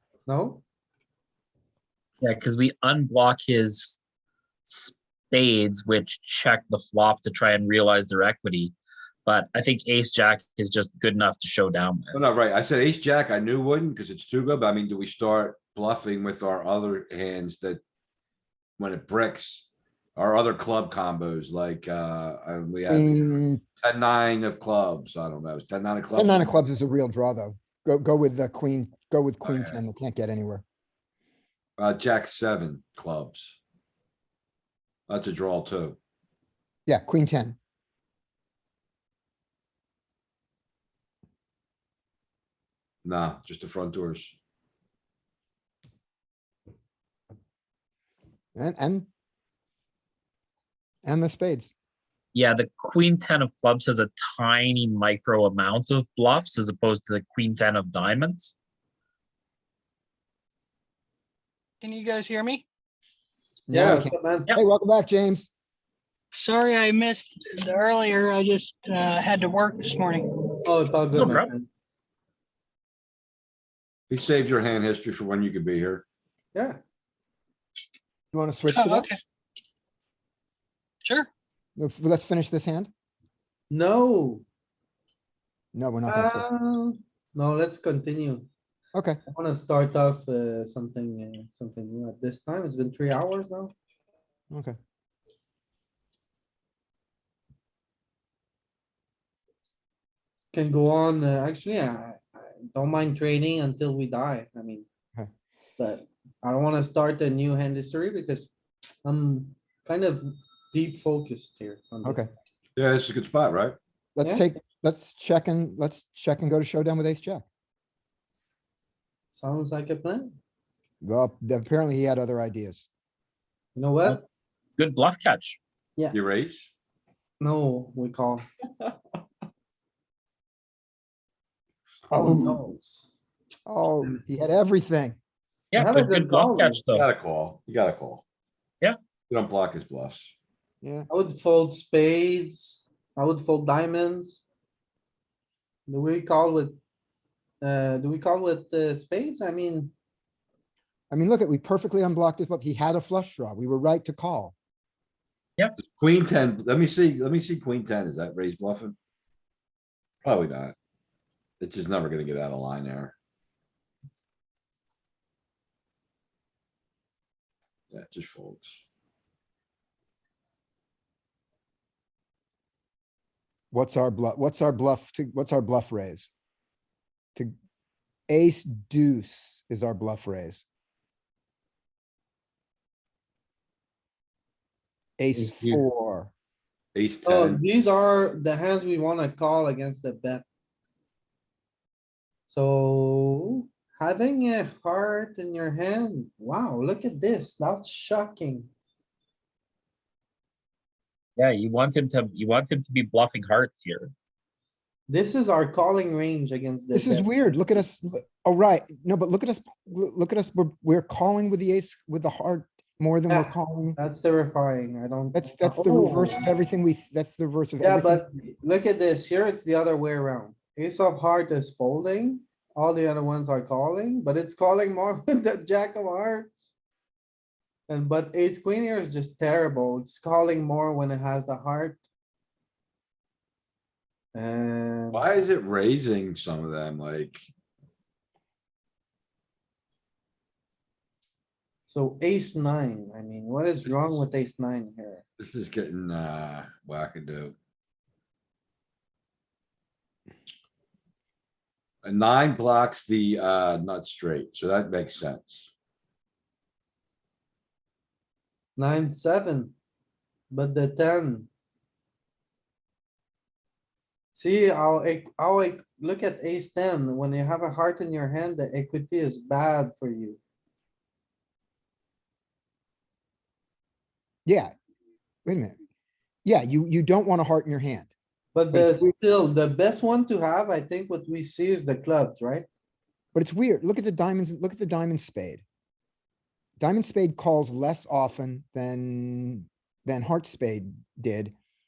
No? Yeah, because we unblock his spades, which check the flop to try and realize their equity. But I think ace jack is just good enough to show down No, with. no, right. I said ace jack. I knew wouldn't because it's too good, but I mean, do we start bluffing with our other hands that? When it bricks, our other club combos, like, uh, uh, we have Mm. Queen, ten, nine of clubs. I don't know. It's ten, nine of clubs. ten nine of clubs is a real draw, though. Go, go with the queen, go with queen Okay. ten, they can't get anywhere. Uh, jack seven clubs. That's a draw too. Yeah, queen ten. Nah, just the front doors. And, and. And the spades. Yeah, the queen ten of clubs has a tiny micro amount of bluffs as opposed to the queen ten of diamonds. Can you guys hear me? No, I Yeah, can't- what's up, man? Yep. Hey, welcome back, James. Sorry I missed the earlier. I just uh, had to work this morning. Oh, it's all No good, my problem. friend. He saved your hand history for when you could be here. Yeah, You wanna switch to Oh, that? okay. Sure. Let's- Let's finish this hand? no, No, we're not gonna switch. uh, no, let's continue. Okay, I wanna start off, uh, something, uh, something new at this time. It's been three hours now. okay. Can go on, uh, actually, I, I don't mind trading until we die, I mean. Okay. But I don't wanna start a new hand history because I'm kind of deep focused here. on this. Okay. Yeah, it's a good spot, right? Let's Yeah. take, let's check and, let's check and go to showdown with ace jack. Sounds like a plan. Well, apparently he had other ideas. You know what? Good bluff catch. You raise. No, we call. Oh. knows? Oh, Mm. he had everything. Yeah, Not a good, good good bluff call, catch You though. gotta call. You gotta call. Yeah. You don't block his bluffs. Yeah, I would fold spades, I would fold diamonds. Do we call with, uh, do we call with the spades? I mean, I mean, look at, we perfectly unblocked it, but he had a flush draw. We were right to call. Queen ten, let me see, let me see queen ten. Is that raised bluffing? Probably not. It's just never gonna get out of line there. Yeah, it just folds. What's our bluff, what's our bluff to, what's our bluff raise? To ace deuce is our bluff raise. Ace Ace deuce. four, Ace oh, ten, these are the hands we wanna call against the bet. So having a heart in your hand, wow, look at this, that's shocking. Yeah, you want him to, you want him to be bluffing hearts here. This is our calling range against the this is bet. weird. Look at us, Look- oh, right, no, but look at us, loo- look at us, we're, we're calling with the ace, with the heart more than we're Yeah. calling. That's terrifying, I don't. Oh. That's, that's the reverse of everything we, that's the reverse of Yeah, everything. but look at this, here it's the other way around. Ace of heart is folding, all the other ones are calling, but it's calling more with the jack of hearts. And but ace queen here is just terrible, it's calling more when it has the heart. And why is it raising some of them like? so ace nine, I mean, what is wrong with ace nine here? This is getting, uh, wackadoo. A nine blocks the, uh, nut straight, so that makes sense. Nine, seven, but the ten. See how, e- how, e- look at ace ten, when you have a heart in your hand, the equity is bad for you. Yeah. Wait a minute. Yeah, you, you don't want a heart in your hand. But Wait, the, still, the best one to have, I think what we see is the clubs, right? But it's weird. Look at the diamonds, look at the diamond spade. Diamond spade calls less often than, than heart spade did.